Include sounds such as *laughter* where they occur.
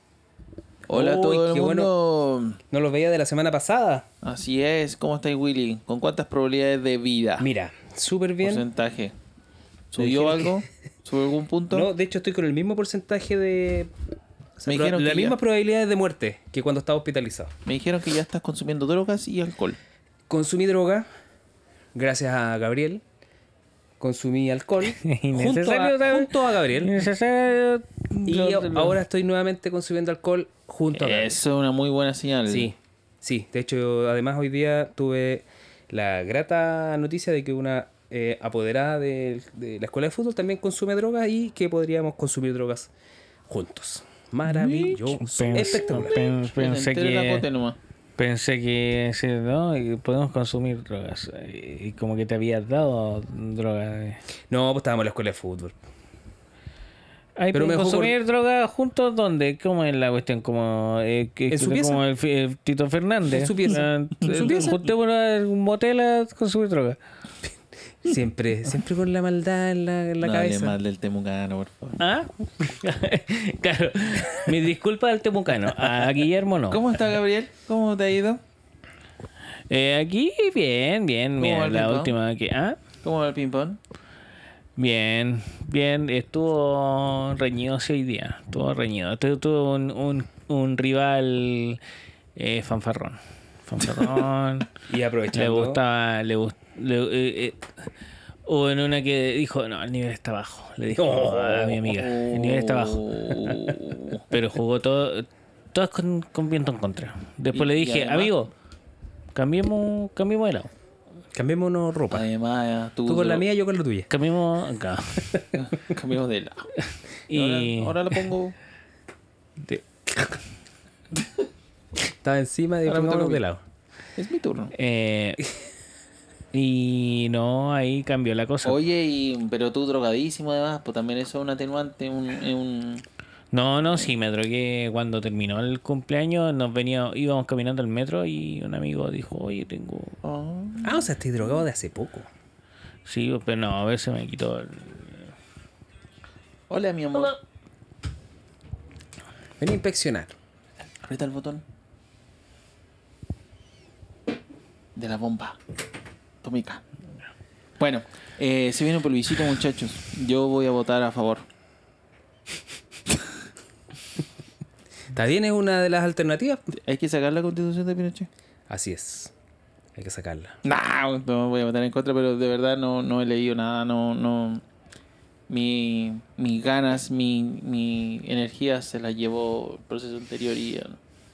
Hola a Uy, todos, el qué mundo. No los veía de la semana pasada. Así es, ¿cómo estáis, Willy? ¿Con cuántas probabilidades de vida? Mira, súper bien. Ah. Porcentaje. Me ¿Subió dijeron algo? *laughs* ¿Subió algún punto? No, de hecho estoy con el mismo porcentaje de... o sea, Me pro- dijeron las que mismas ya. probabilidades de muerte que cuando estaba hospitalizado. Me dijeron que ya estás consumiendo drogas y alcohol. Consumí droga, gracias a Gabriel. Consumí *laughs* alcohol, junto Innecesario, a, ¿sabes? junto a Gabriel. Innecesario. Y Lo- a- ahora estoy nuevamente consumiendo alcohol junto a Gabriel. Eso es una muy buena señal. Sí, sí. De hecho, además hoy día tuve la grata noticia de que una eh, apoderada del- de, la escuela de fútbol también consume drogas y que podríamos consumir drogas juntos. Maravilloso. Pens- Espectacular. pens- Pero pensé entero la cote que nomás. pensé que sí, no Y podemos consumir drogas y y como que te habías dado drogas No, pues estábamos en la escuela de fútbol. Ay, Pero pero me consumir drogas juntos dónde cómo es la cuestión como eh, que- En su como pieza. el, fi- el Tito Fernández En su pieza. Ah, En su eh, pieza. juntémonos en un motel a consumir drogas *laughs* Siempre, siempre con la maldad en la, en la no hable cabeza. mal del Temucano, por favor. ah *laughs* claro mis disculpas al temucano a Guillermo no ¿Cómo está, Gabriel? ¿Cómo te ha ido? Eh, aquí bien bien ¿Cómo va mira el la ping-pong? última que ah ¿Cómo va el ping-pong? Bien, bien, estuvo reñido ese día, estuvo reñido, Tu- tuvo un, un, un rival eh, fanfarrón, *laughs* fanfarrón, Y le aprovechando. gustaba, le gustaba, hubo en una que dijo, no, el nivel está bajo, le dijo "Oh, a mi amiga, el nivel *laughs* está bajo, Oh. pero jugó todo, todas con, con viento en contra, después Y- le y dije, además- amigo, cambiemos, cambiemos de lado, Cambiémonos ropa. Además, tú, Tú con la mía, yo con la tuya. cambiemos acá, *laughs* Cambiamos de lado. y... Ahora, ahora lo pongo. Estaba encima de Ahora me toca a pongámonos mí. de lado. Es mi turno. Eh, y no, ahí cambió la cosa. Oye, y, pero tú drogadísimo además, pues también eso es un atenuante, un, es un- No, no, sí, me drogué cuando terminó el cumpleaños. Nos venía, íbamos caminando al metro y un amigo dijo, oye, tengo... oh, Ah, o sea, estoy drogado de hace poco. Sí, pero no, a ver, se me quitó. el- Hola, mi amor. Ven a inspeccionar. Aprieta el botón. De la bomba. Tomica. Bueno, eh, se viene un plebiscito, muchachos. Yo voy a votar a favor. También es una de las alternativas. ¿Hay que sacar la constitución de Pinochet? Así es. Hay que sacarla. Nah, no voy a votar en contra, pero de verdad no, no he leído nada, no, no. Mi, mis ganas, mi, mi energía se las llevó el proceso anterior y eh,